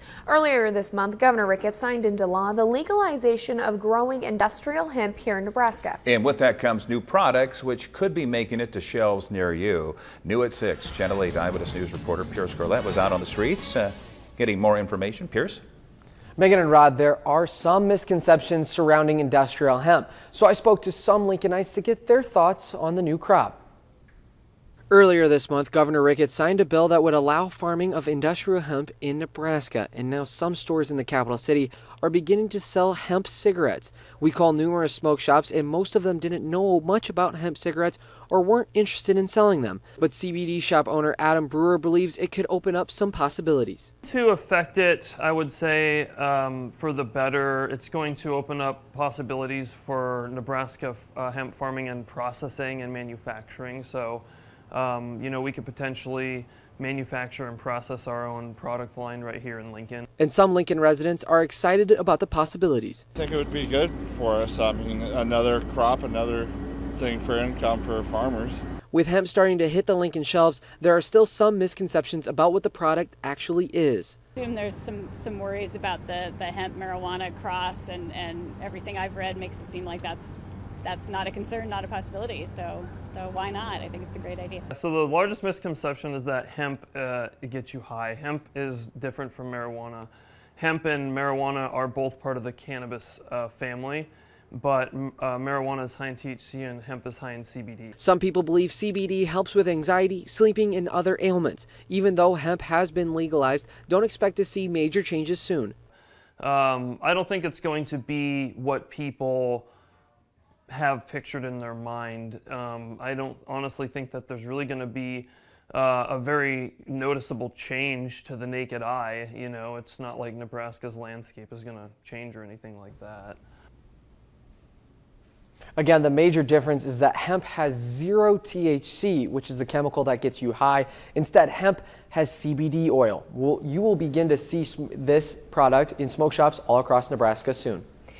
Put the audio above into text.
Earlier this month, Governor Ricketts signed into law the legalization of growing industrial hemp here in Nebraska. And with that comes new products, which could be making it to shelves near you. New at 6, Channel 8 Eyewitness News reporter Pierce Corlett was out on the streets uh, getting more information. Pierce? Megan and Rod, there are some misconceptions surrounding industrial hemp. So I spoke to some Lincolnites to get their thoughts on the new crop. Earlier this month, Governor Ricketts signed a bill that would allow farming of industrial hemp in Nebraska, and now some stores in the capital city are beginning to sell hemp cigarettes. We called numerous smoke shops, and most of them didn't know much about hemp cigarettes or weren't interested in selling them. But CBD shop owner Adam Brewer believes it could open up some possibilities. To affect it, I would say um, for the better, it's going to open up possibilities for Nebraska uh, hemp farming and processing and manufacturing. So um, you know, we could potentially manufacture and process our own product line right here in Lincoln. And some Lincoln residents are excited about the possibilities. I think it would be good for us. I mean, another crop, another thing for income for farmers. With hemp starting to hit the Lincoln shelves, there are still some misconceptions about what the product actually is. There's some, some worries about the, the hemp marijuana cross, and, and everything I've read makes it seem like that's that's not a concern, not a possibility. So, so why not? I think it's a great idea. So the largest misconception is that hemp uh, gets you high. Hemp is different from marijuana. Hemp and marijuana are both part of the cannabis uh, family but uh, marijuana is high in THC and hemp is high in CBD. Some people believe CBD helps with anxiety, sleeping, and other ailments. Even though hemp has been legalized, don't expect to see major changes soon. Um, I don't think it's going to be what people have pictured in their mind. Um, I don't honestly think that there's really going to be uh, a very noticeable change to the naked eye. You know, it's not like Nebraska's landscape is going to change or anything like that. Again, the major difference is that hemp has zero THC, which is the chemical that gets you high. Instead, hemp has CBD oil. We'll, you will begin to see this product in smoke shops all across Nebraska soon.